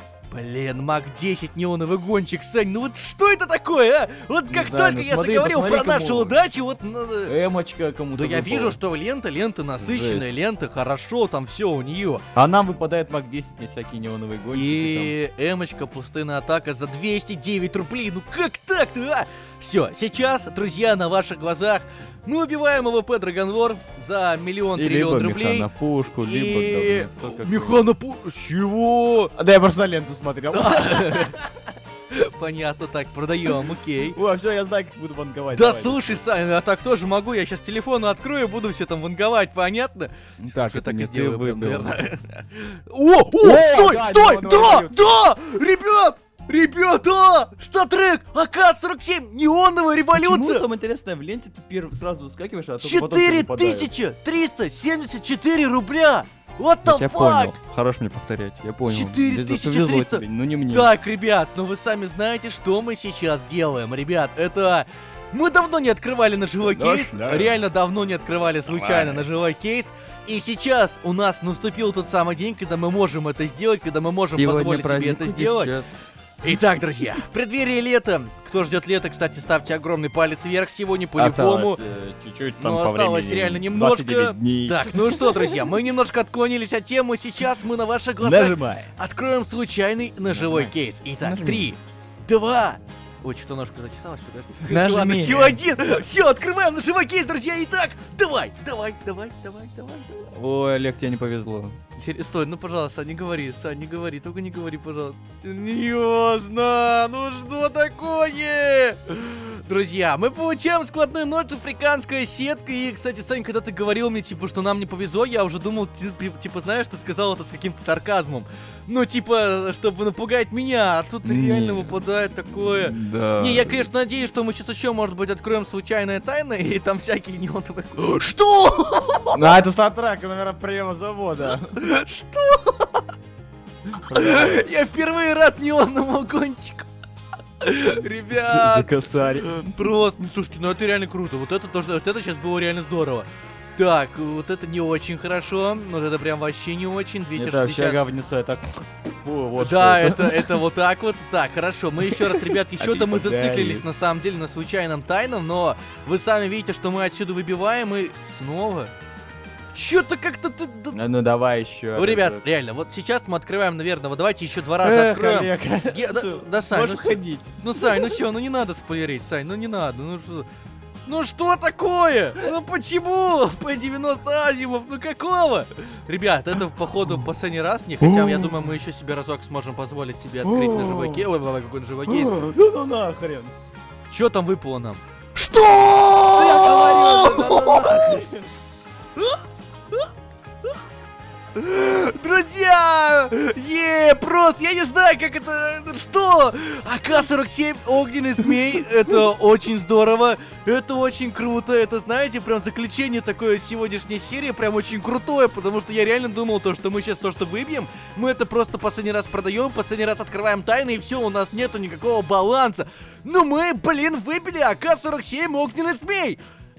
Блин, Мак 10 неоновый гонщик, Сань, ну вот что это такое, а? Вот как знаю, только ну я смотри, заговорил про посмотри, нашу кому. удачу, вот надо... Эмочка кому-то Да я выпала. вижу, что лента, лента насыщенная, Жесть. лента хорошо, там все у нее. А нам выпадает Мак 10, не всякие неоновые гонщики. И эмочка, пустынная атака за 209 рублей. Ну как так-то, а? Все, сейчас, друзья, на ваших глазах мы убиваем АВП Драгонвор за миллион. И триллион либо рублей. механопушку, И... либо какое. Механопу... Чего? А, Да я просто на ленту смотрел. Понятно, так, продаем, окей. О, все, я знаю, как буду ванговать. Да давай. слушай, Саня, я так тоже могу, я сейчас телефон открою и буду все там ванговать, понятно? Так, Слушай, это и сделаю, наверное. О, о, стой, стой, да, да, ребят, ребята, статрек, АК-47, неоновая Почему революция. самое интересное, в ленте ты первый сразу выскакиваешь, а только потом тебе выпадает? 4374 рубля. What Я the тебя fuck? понял. Хорош мне повторять, я понял. 4300. Повезло тебе, Ну не мне. Так, ребят, ну вы сами знаете, что мы сейчас делаем, ребят. Это... Мы давно не открывали ножевой Да, кейс, да. реально давно не открывали случайно Давай. ножевой кейс. И сейчас у нас наступил тот самый день, когда мы можем это сделать, когда мы можем Сегодня позволить себе это сделать. Итак, друзья, в преддверии лета, кто ждет лета, кстати, ставьте огромный палец вверх сегодня по-любому. Осталось, э, чуть-чуть там Ну, по осталось времени. реально немножко. 29 дней. Так, ну что, друзья, мы немножко отклонились от темы, сейчас мы на ваших глазах Нажимай. Откроем случайный ножевой Нажимай. кейс. Итак, три, два. Ой, что-то ножка зачесалась, подожди. Нажми. Ладно, всего один. Все, открываем ножевой кейс, друзья. Итак, давай, давай, давай, давай, давай, давай. Ой, Олег, тебе не повезло. Стой, ну пожалуйста, не говори, Сань, не говори, только не говори, пожалуйста. Серьезно, ну что такое? Друзья, мы получаем складной нож, африканская сетка. И, кстати, Сань, когда ты говорил мне, типа, что нам не повезло, я уже думал, ти- типа, знаешь, ты сказал это с каким-то сарказмом. Ну, типа, чтобы напугать меня, а тут реально выпадает такое. Да. Не, я, конечно, надеюсь, что мы сейчас еще, может быть, откроем случайные тайны, и там всякие неоновые... Что? Ну, это статрак, наверное, приема завода. Что? Я впервые рад неонному гонщику. За Ребят, косарь. просто, ну слушайте, ну это реально круто. Вот это тоже, вот это сейчас было реально здорово. Так, вот это не очень хорошо. Вот это прям вообще не очень. Это вообще 260. говнецо, это... Фу, вот да, что это, это вот так вот. Так, хорошо. Мы еще раз, ребятки, что-то мы зациклились на самом деле на случайном тайном, но вы сами видите, что мы отсюда выбиваем и снова. Что-то как-то ты. да- Ну, ну давай еще. Ну, ребят, реально, вот сейчас мы открываем, наверное, вот давайте еще два раза Эх, откроем. Олег, Я- да, да, Сань, Можешь ну ходить. Ну, Сань, ну все, ну не надо спойлерить, Сань, ну не надо, ну что... Ну что такое? Ну почему? По 90 азимов, ну какого? Ребят, это походу последний раз, не хотя я думаю, мы еще себе разок сможем позволить себе открыть ножевой кейс. Ой, ой, какой ножевой кейс. Ну ну нахрен. Что там выпало нам? Я Что? ну нахрен. Друзья! Е, просто, я не знаю, как это... Что? АК-47 огненный змей, это очень здорово, это очень круто, это, знаете, прям заключение такое сегодняшней серии, прям очень крутое, потому что я реально думал то, что мы сейчас то, что выбьем, мы это просто последний раз продаем, последний раз открываем тайны, и все, у нас нету никакого баланса. Но мы, блин, выбили АК-47 огненный змей!